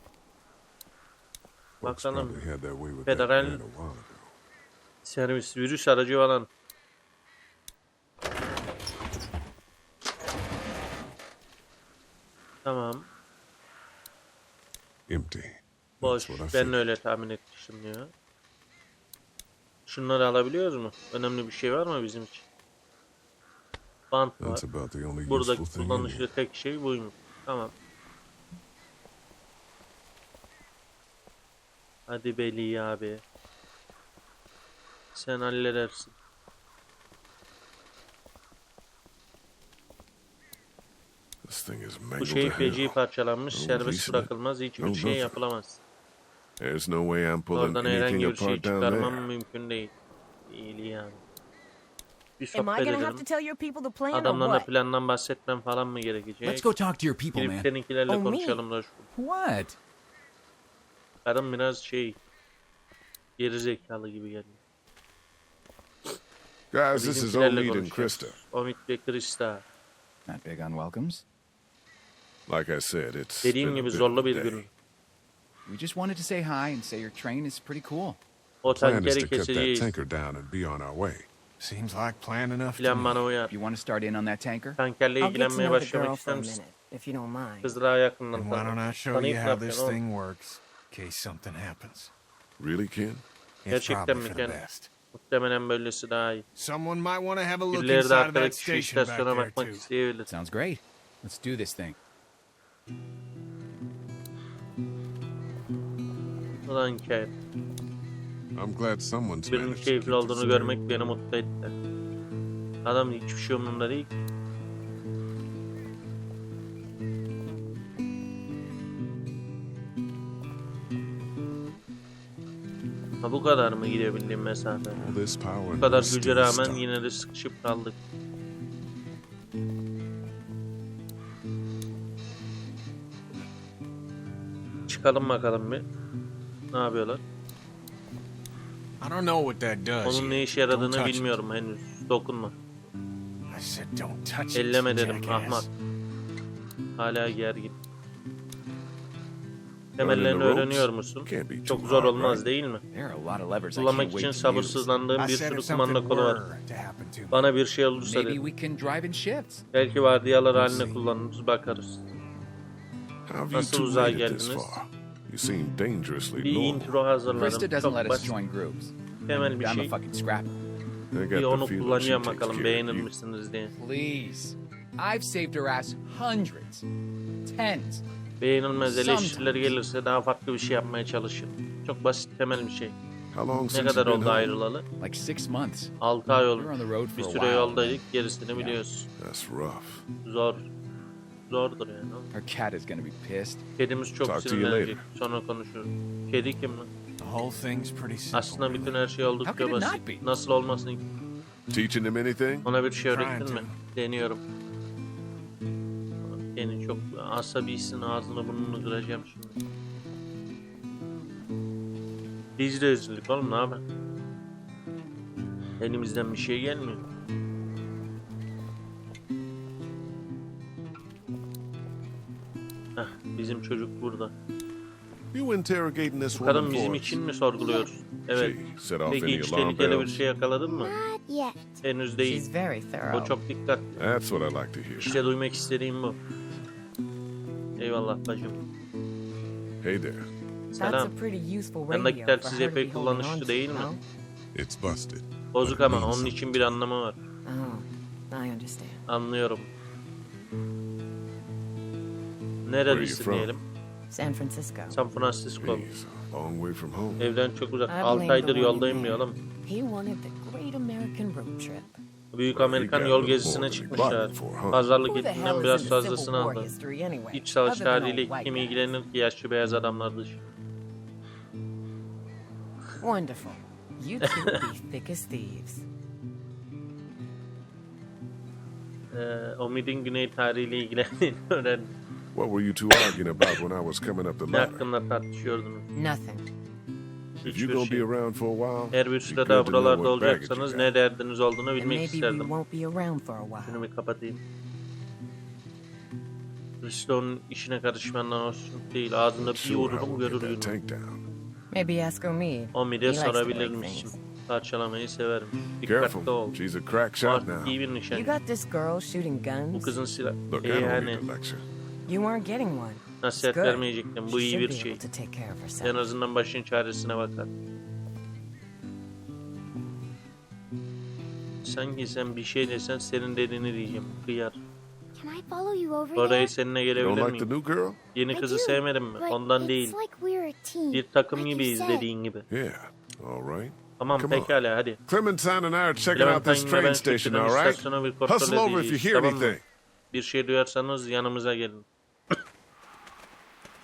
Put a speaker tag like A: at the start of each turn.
A: Folks
B: Bakalım.
A: probably had their way with
B: Federal-
A: that man a while ago.
B: Servis, virüs aracı falan. Tamam.
A: Empty.
B: Boş.
A: That's what I
B: Ben
A: figured.
B: öyle tahmin etmiştim diyor. Şunları alabiliyoruz mu? Önemli bir şey var mı bizim için? Bant var.
A: That's about the only
B: Burada
A: useful thing in
B: kullanışlı
A: here.
B: tek şey buymuş. Tamam. Hadi Beli abi. Sen halledersin.
A: This thing is
B: Bu şey feci parçalanmış, serbest bırakılmaz, hiçbir
A: no
B: şey yapılamaz.
A: There's no way I'm pulling
B: Oradan herhangi
A: anything
B: bir şey
A: apart down
B: çıkarmam mümkün değil. İyiliği yani. Bir
C: Am I
B: sohbet
C: gonna have
B: edelim.
C: to tell your people the plan or
B: Adamlarla
C: what?
B: plandan bahsetmem falan mı gerekecek?
D: Let's go talk to your people,
B: Gidip
D: man.
B: seninkilerle
C: Oh,
B: konuşalım da şu.
D: What?
B: Karım biraz şey... Geri zekalı gibi geliyor.
A: Guys, this is Omid and. Krista.
B: Omid ve Krista.
D: Not big on welcomes.
A: Like I said, it's
B: Dediğim
A: been a
B: gibi
A: bit of
B: zorlu
A: a
B: bir
A: day.
B: gün.
D: We just wanted to say hi and say your train is pretty cool.
B: O
A: Plan is
B: tankeri
A: to cut that
B: keseceğiz.
A: tanker down and be on our way.
E: Seems like plan enough to
B: Plan
E: me.
B: bana uyar.
D: You want to start in on that tanker?
B: Tankerle
C: I'll get to
B: ilgilenmeye
C: know the
B: başlamak
C: girl
B: ister
C: a
B: misin?
C: minute, if you don't mind.
B: Kızlara yakından
E: And why don't
B: tanı.
E: I show
B: Tanıyıp
E: you
B: ne
E: how this
B: yapacaksın oğlum?
E: thing works, in case something happens?
A: Really, Ken?
E: It's
B: Gerçekten
E: probably
B: mi
E: for the
B: Ken?
E: best.
B: Muhtemelen böylesi daha iyi.
E: Someone might want to have a look
B: Birileri de
E: inside of that station back
B: istasyona
E: there
B: bakmak
E: too.
B: isteyebilir.
D: Sounds great. Let's do this thing.
B: Ulan hikaye.
A: I'm glad someone's
B: Birinin
A: managed to
B: keyifli
A: keep
B: olduğunu görmek beni mutlu etti. Adam hiçbir şey umurunda değil. ki. Ha bu kadar mı gidebildiğim mesafe?
A: All this power
B: Bu
A: and
B: kadar güce
A: still
B: rağmen
A: stuck.
B: yine de sıkışıp kaldık. Çıkalım bakalım bir. Ne yapıyorlar?
E: I don't know what that does.
B: Onun ne işe yaradığını bilmiyorum henüz. Dokunma.
E: I said don't touch it.
B: Elleme dedim ahmak. Hala gergin. Temellerini öğreniyor musun? Çok zor olmaz değil mi? Kullanmak için sabırsızlandığım bir sürü kumanda kolu var. Bana bir şey olursa
D: Maybe
B: de.
D: we can drive in shifts.
B: Belki vardiyalar halinde kullanırız bakarız.
A: How have you
B: Nasıl
A: two
B: uzağa
A: made it this
B: geldiniz?
A: far? You seem dangerously
B: Bir
A: normal.
B: intro hazırladım.
D: Krista doesn't
B: Çok
D: let us
B: basit.
D: join groups.
B: Temel bir
D: I'm a
B: şey. Bir onu
A: takes
B: bakalım beğenir misiniz diye.
D: Please. I've saved her ass hundreds, tens.
B: Beğenilmez eleştiriler gelirse daha farklı bir şey yapmaya çalışırım. Çok basit temel bir şey. Ne kadar oldu ayrılalı?
D: Like six months.
B: 6 ay oldu. Bir süre yoldaydık gerisini biliyoruz.
A: That's rough.
B: Zor. Zordur yani.
D: Her cat is gonna be pissed.
B: Kedimiz çok
A: Talk to you
B: sinirlenecek.
A: later.
B: Sonra konuşuruz. Kedi kim lan?
E: The whole thing's pretty simple.
B: Aslında bütün her şey
D: How
B: oldukça basit.
D: not be?
B: Nasıl olmasın ki?
A: Teaching them anything?
B: Ona bir şey öğrettin mi? Deniyorum. Seni çok asabisin ağzını burnunu kıracağım şimdi. Biz de üzüldük oğlum ne haber? Elimizden bir şey gelmiyor. Bizim çocuk burada.
A: You interrogating this
B: Bu
A: woman
B: kadın bizim için mi sorguluyor? Evet. Peki hiç tehlikeli bir şey yakaladın mı? Henüz değil. O çok dikkat.
A: That's what I like to hear.
B: İşte duymak istediğim bu. Eyvallah bacım.
A: Hey there.
B: Selam.
C: a pretty useful
B: Yandaki
C: radio
B: tel
C: for
B: size epey kullanışlı değil mi?
A: It's busted.
B: Bozuk ama onun için bir anlamı var.
C: Oh.
B: Anlıyorum.
A: Where are you
B: Nerelisin
A: from?
B: diyelim.
C: San Francisco.
B: San Francisco.
A: Long way from home.
B: Evden çok uzak.
C: I
B: 6
C: blame
B: aydır yoldayım
C: man.
B: diyor oğlum.
C: He wanted the great American road trip.
B: Büyük Amerikan yol gezisine çıkmışlar. Pazarlık
C: is
B: biraz fazlasını aldı. İç savaş tarihiyle kim ilgilenir ki yaşlı beyaz adamlar dışında.
C: Wonderful. You two be thick as thieves.
B: Ee, Omid'in güney tarihiyle ilgilendiğini öğrendim.
A: What were you two arguing about when I was coming up the
B: Ne
A: ladder?
B: hakkında tartışıyordunuz?
C: Nothing.
A: If you're
B: Hiçbir
A: gonna
B: şey.
A: be around for a while,
B: Eğer bir
A: be
B: süre
A: good
B: daha
A: to know
B: buralarda
A: what baggage you
B: olacaksanız
A: got.
B: ne derdiniz olduğunu
C: And
B: bilmek
C: maybe we
B: isterdim.
C: won't be around for a
B: Şunu
C: while.
B: bir kapatayım. Risto'nun işine karışmandan hoşnut değil. Ağzında bir
A: Sure, I
B: vururum
A: will
B: görür
A: get that
B: yürür.
A: tank down.
C: Maybe ask Omid.
B: O
C: He
B: mide
C: likes to
B: sorabilir
C: break.
B: Parçalamayı severim.
A: Careful,
B: Dikkatli ol.
A: she's a crack shot
B: Artık
A: now.
B: iyi bir
C: You
B: nişancı.
C: got this girl shooting
B: Bu
C: guns.
B: kızın silah.
A: Look, I
B: İyi
A: don't
B: yani
A: need a lecture.
C: You aren't getting one. It's
B: nasihat vermeyecektim. Bu iyi
C: should
B: bir
C: be
B: şey.
C: able to take care of
B: En
C: herself.
B: azından başın çaresine bakar. Sanki sen bir şey desen senin dediğini diyeceğim. Kıyar.
F: Can I follow you over there?
B: Oraya seninle gelebilir miyim? Yeni kızı sevmedim mi? Ondan değil.
F: like.
B: Bir takım gibiyiz dediğin gibi.
A: Yeah, all right.
B: Tamam
A: Come on.
B: pekala hadi.
A: Clementine and I are checking out this train station, all right? Hustle over if you hear
B: Tamam mı?
A: anything.
B: Bir şey duyarsanız yanımıza gelin.